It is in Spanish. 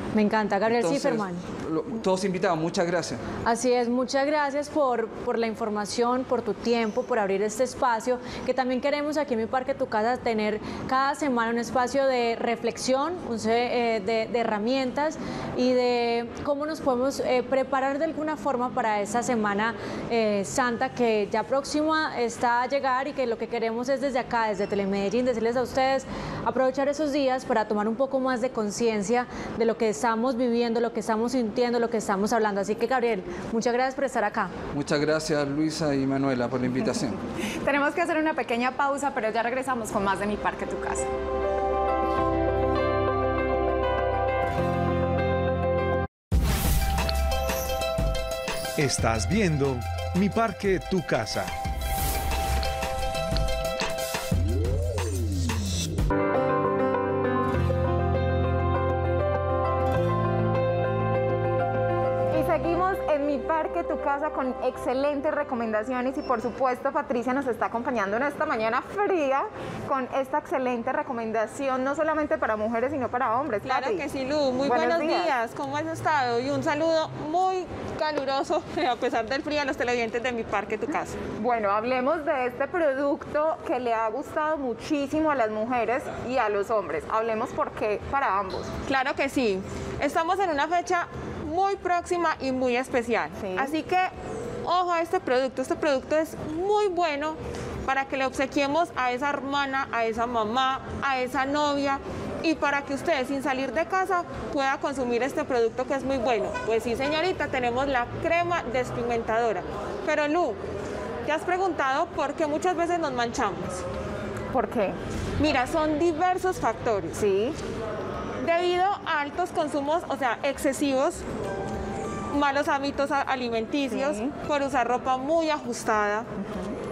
Me encanta, Gabriel Entonces, Todos invitados, muchas gracias. Así es, muchas gracias por, por la información, por tu tiempo, por abrir este espacio, que también queremos aquí en mi Parque Tu Casa tener cada semana un espacio de reflexión, un, eh, de, herramientas y de cómo nos podemos eh, preparar de alguna forma para esa Semana eh, Santa que ya próxima está a llegar y que lo que queremos es desde acá, desde Telemedellín, decirles a ustedes, aprovechar esos días para tomar un poco más de conciencia de lo que estamos viviendo, lo que estamos sintiendo, lo que estamos hablando. Así que, Gabriel, muchas gracias por estar acá. Muchas gracias, Luisa y Manuela, por la invitación. Tenemos que hacer una pequeña pausa, pero ya regresamos con más de Mi Parque Tu Casa. Estás viendo Mi Parque Tu Casa. Casa con excelentes recomendaciones y por supuesto Patricia nos está acompañando en esta mañana fría con esta excelente recomendación no solamente para mujeres sino para hombres. Claro que sí, Lu. Muy buenos, días. ¿Cómo has estado? Y un saludo muy caluroso a pesar del frío a los televidentes de mi parque, tu casa. Bueno, hablemos de este producto que le ha gustado muchísimo a las mujeres y a los hombres. Hablemos por qué para ambos. Claro que sí. Estamos en una fecha muy próxima y muy especial. Así que ojo a este producto, este producto es muy bueno para que le obsequiemos a esa hermana, a esa mamá, a esa novia y para que ustedes sin salir de casa pueda consumir este producto que es muy bueno. Pues sí, señorita, tenemos la crema despigmentadora. Pero Lu, ¿te has preguntado por qué muchas veces nos manchamos? ¿Por qué? Mira, son diversos factores. Sí. Debido a altos consumos, o sea, excesivos, malos hábitos alimenticios, Sí. por usar ropa muy ajustada.